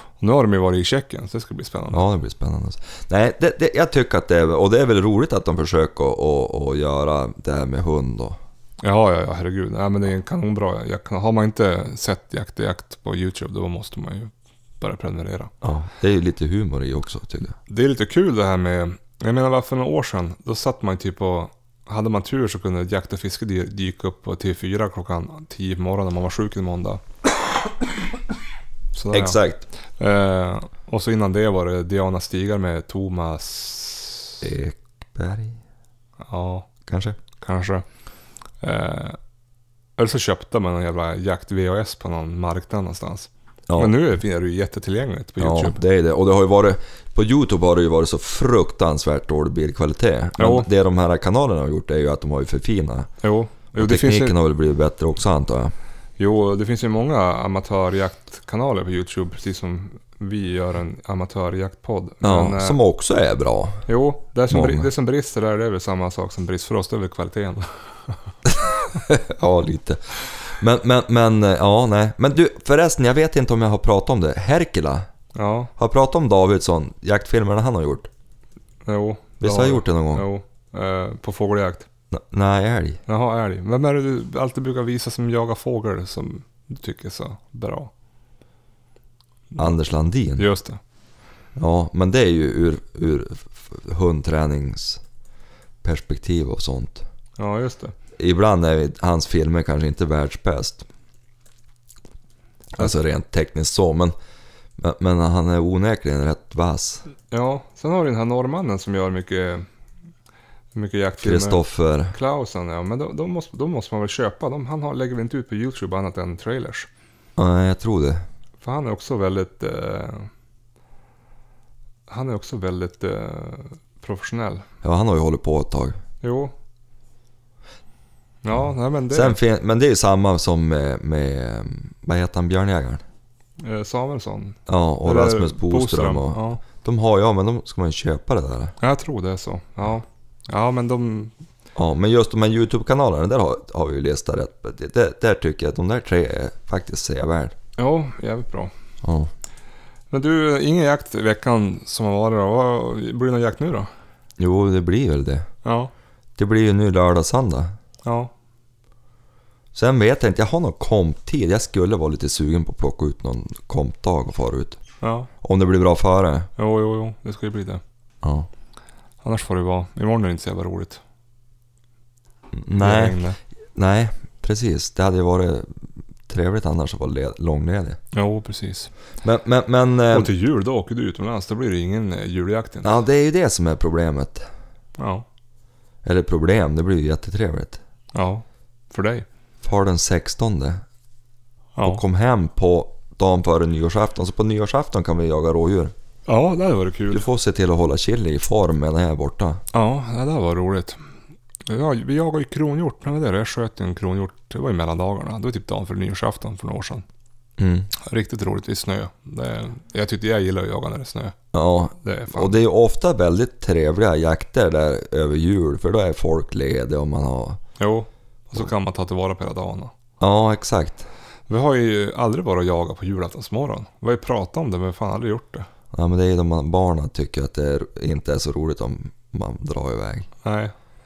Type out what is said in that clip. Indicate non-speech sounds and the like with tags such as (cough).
Nu har de ju varit i Tjeckien, så det ska bli spännande. Ja, det blir spännande. Nej, det, det, jag tycker att det är, och det är väl roligt att de försöker att, att, att göra det här med hund och... Ja, ja, ja herregud. Nej, men det är en kanonbra jakt. Har man inte sett Jakt i jakt på YouTube, då måste man ju börja prenumerera. Ja. Det är ju lite humor i också tycker jag. Det är lite kul det här med... Jag menar, för några år sedan, då satt man ju typ och... Hade man tur så kunde jakt och fiske dy- dyka upp på TV4 klockan 10 på morgonen när man var sjuk en måndag. Sådär, ja. Exakt. Eh, och så innan det var det Diana Stigar med Thomas... Ekberg, Ja, kanske? kanske. Eh, eller så köpte man en jävla jakt-VHS på någon marknad någonstans. Ja. Men nu är det ju jättetillgängligt på Ja, YouTube. det är det. Och det har ju varit... På YouTube har det ju varit så fruktansvärt dålig bildkvalitet. Men Jo. det de här kanalerna har gjort är ju att de har ju förfinat. Jo, jo, Och det finns tekniken ju, har väl blivit bättre också antar jag. jo, det finns ju många amatörjaktkanaler på YouTube, precis som vi gör en amatörjaktpodd. Ja, Men, eh, som också är bra. jo, det som, bri- många. det som brister där det är väl samma sak som brist för oss, det är väl kvaliteten. (laughs) Ja, lite. Men, men, men, eh, ja, nej. Men du, förresten, jag vet inte om jag har pratat om det. Herkula. Ja, Har jag pratat om Davidsson, jaktfilmerna han har gjort? jo. det Visst har jag gjort det någon gång? Jo, eh, på fågeljakt. N- Nej, älg. Jaha, älg. Vem är det du alltid brukar visa som jagar fågel som du tycker är så bra? Anders Landin. Just det. Ja, men det är ju ur, ur f- hundträningsperspektiv och sånt. Ja, just det. Ibland är vi- hans filmer kanske inte världsbäst. Alltså rent tekniskt så, men, men, men han är onekligen rätt vass. Ja, sen har du den här norrmannen som gör mycket, mycket jaktfilmer. Kristoffer. Klausen, ja. Men de, de, måste, de måste man väl köpa. De, han har, lägger väl inte ut på YouTube annat än trailers. Nej, jag tror det. För han är också väldigt... Eh, han är också väldigt eh, professionell. Ja, han har ju hållit på ett tag. Jo. Ja, nej men det... Sen fin- men det är ju samma som med, med eh, vad heter han, Björnjägaren? eh, Samuelsson. Ja, och Eller Rasmus Boström. Och, Ja. De har ju, ja men de ska man ju köpa det där. Ja, jag tror det är så. Ja, ja men de... Ja, men just de här YouTube-kanalerna, där har, har vi ju listat rätt. Det, det, där tycker jag att de där tre är faktiskt sevärd. Ja, jävligt bra. Ja. Men du, ingen jakt i veckan som har varit då. Vad- Blir det någon jakt nu då? Jo, det blir väl det. Ja. Det blir ju nu lördag, söndag. Ja. Sen vet jag inte, jag har någon komptid. Jag skulle vara lite sugen på att plocka ut någon kompdag och fara ut. Ja. Om det blir bra före. Jo, jo, jo. Det ska ju bli det. Ja. Annars får det vara. Imorgon är det inte så jävla roligt. Det Nej, regnar. nej, precis. Det hade ju varit trevligt annars att vara led- långledig. Jo, precis. Men, men, men... eh, Och till jul då åker du utomlands. Då blir det ingen eh, juljakt inte. Ja, det är ju det som är problemet. Ja. Eller problem, det blir ju jättetrevligt. Ja. För dig. Far den 16 och Ja. kom hem på dagen före nyårsafton. Så på nyårsafton kan vi jaga rådjur. Ja, det hade varit Du kul. får se till att hålla chili i form medan jag är borta. Ja, det där var roligt. Ja, vi jagade ju kronhjort. Nej, men det är det. Jag sköt ju en kronhjort. Det var ju mellan dagarna. Det var typ dagen för nyårsafton för några år sedan. Mm. Riktigt roligt vid snö. Det, jag tyckte jag gillar att jaga när det är snö. Ja, Det är fan. och det är ju ofta väldigt trevliga jakter där över jul för då är folk lediga och man har... Jo, och så kan man ta tillvara på hela dagarna. Ja, exakt. Vi har ju aldrig varit och jagat på julaftonsmorgon. Vi har ju pratat om det men vi har fan aldrig gjort det. Ja, men det är ju de man- barnen tycker att det är, inte är så roligt om man drar iväg. Nej,